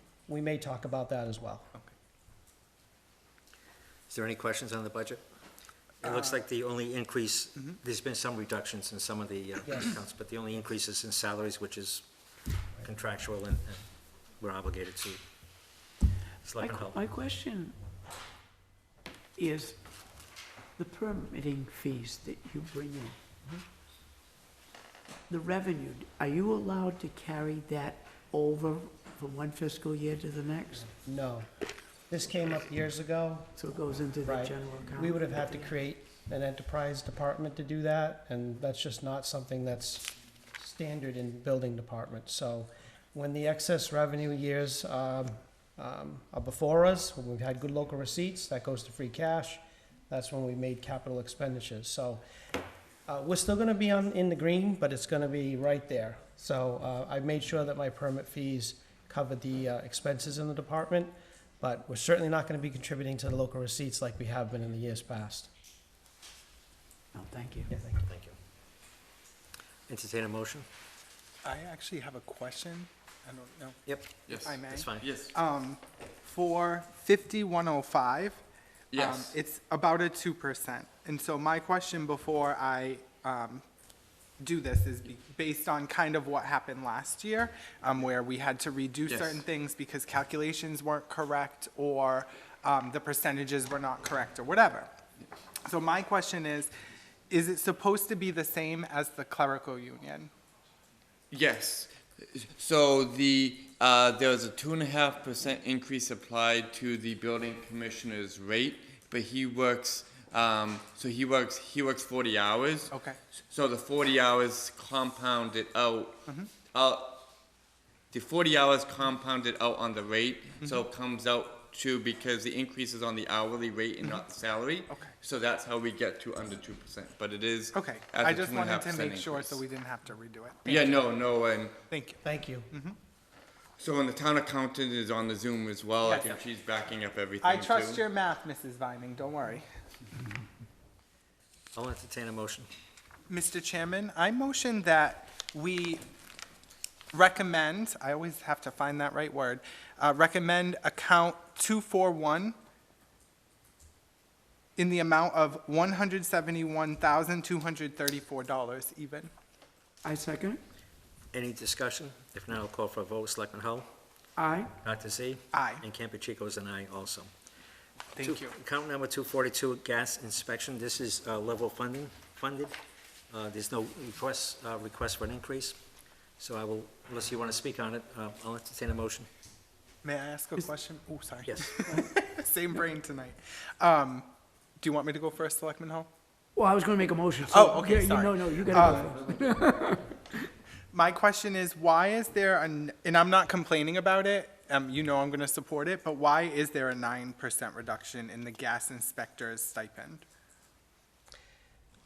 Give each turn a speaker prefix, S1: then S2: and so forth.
S1: we may talk about that as well.
S2: Is there any questions on the budget? It looks like the only increase, there's been some reductions in some of the uh,
S1: Yes.
S2: accounts, but the only increase is in salaries, which is contractual and and we're obligated to.
S3: My,
S2: Selectman Hull.
S3: my question is the permitting fees that you bring in.
S1: Mm-hmm.
S3: The revenue, are you allowed to carry that over from one fiscal year to the next?
S1: No. This came up years ago,
S3: So it goes into the
S1: Right.
S3: general account?
S1: We would have had to create an enterprise department to do that, and that's just not something that's standard in building departments. So when the excess revenue years um, um, are before us, when we've had good local receipts, that goes to free cash. That's when we made capital expenditures. So uh, we're still gonna be on, in the green, but it's gonna be right there. So uh, I made sure that my permit fees covered the uh, expenses in the department but we're certainly not going to be contributing to the local receipts like we have been in the years past.
S3: No, thank you.
S2: Thank you. Entertain a motion?
S4: I actually have a question. I don't know.
S2: Yep.
S5: Yes.
S4: I may.
S2: That's fine.
S5: Yes.
S4: Um, for fifty-one oh five.
S5: Yes.
S4: It's about a two percent. And so my question before I, um, do this is be- based on kind of what happened last year, um, where we had to redo
S5: Yes.
S4: certain things because calculations weren't correct or, um, the percentages were not correct or whatever. So my question is, is it supposed to be the same as the clerical union?
S5: Yes. So the, uh, there was a two and a half percent increase applied to the building commissioner's rate, but he works, um, so he works, he works forty hours.
S4: Okay.
S5: So the forty hours compounded out,
S4: Mm-hmm.
S5: out, the forty hours compounded out on the rate, so
S4: Mm-hmm.
S5: it comes out to, because the increase is on the hourly rate and not the salary.
S4: Mm-hmm. Okay.
S5: So that's how we get to under two percent, but it is.
S4: Okay,
S5: at
S4: I
S5: the
S4: just
S5: two and a
S4: wanted
S5: half
S4: to
S5: percent
S4: make sure
S5: increase.
S4: so we didn't have to redo it.
S5: Yeah, no, no, and
S4: Thank you. Mm-hmm.
S1: Thank you.
S5: so and the town accountant is on the Zoom as well. I
S4: Yes.
S5: think she's backing up everything
S4: I trust
S5: too.
S4: your math, Mrs. Vining, don't worry.
S2: I'll entertain a motion.
S4: Mr. Chairman, I motion that we recommend, I always have to find that right word, uh, recommend account 241 in the amount of $171,234 even.
S3: I second it.
S2: Any discussion? If not, I'll call for a vote. Selectman Hull?
S3: Aye.
S2: Dr. Z?
S4: Aye.
S2: And Campuchico is an aye also.
S4: Thank
S2: Two-
S4: you.
S2: Account number 242, gas inspection. This is uh, level funding, funded. Uh, There's no request, uh, request for an increase. So I will, unless you want to speak on it, uh, I'll entertain a motion.
S4: May I ask a question? Oh, sorry.
S2: Yes.
S4: Same brain tonight. Um, Do you want me to go first, Selectman Hall?
S3: Well, I was gonna make a motion, so.
S4: Oh, okay,
S3: yeah, you-
S4: sorry.
S3: No, no, you
S1: Uh,
S3: gotta go. first.
S4: My question is, why is there an, and I'm not complaining about it, um, you know I'm gonna support it, but why is there a nine percent reduction in the gas inspector's stipend?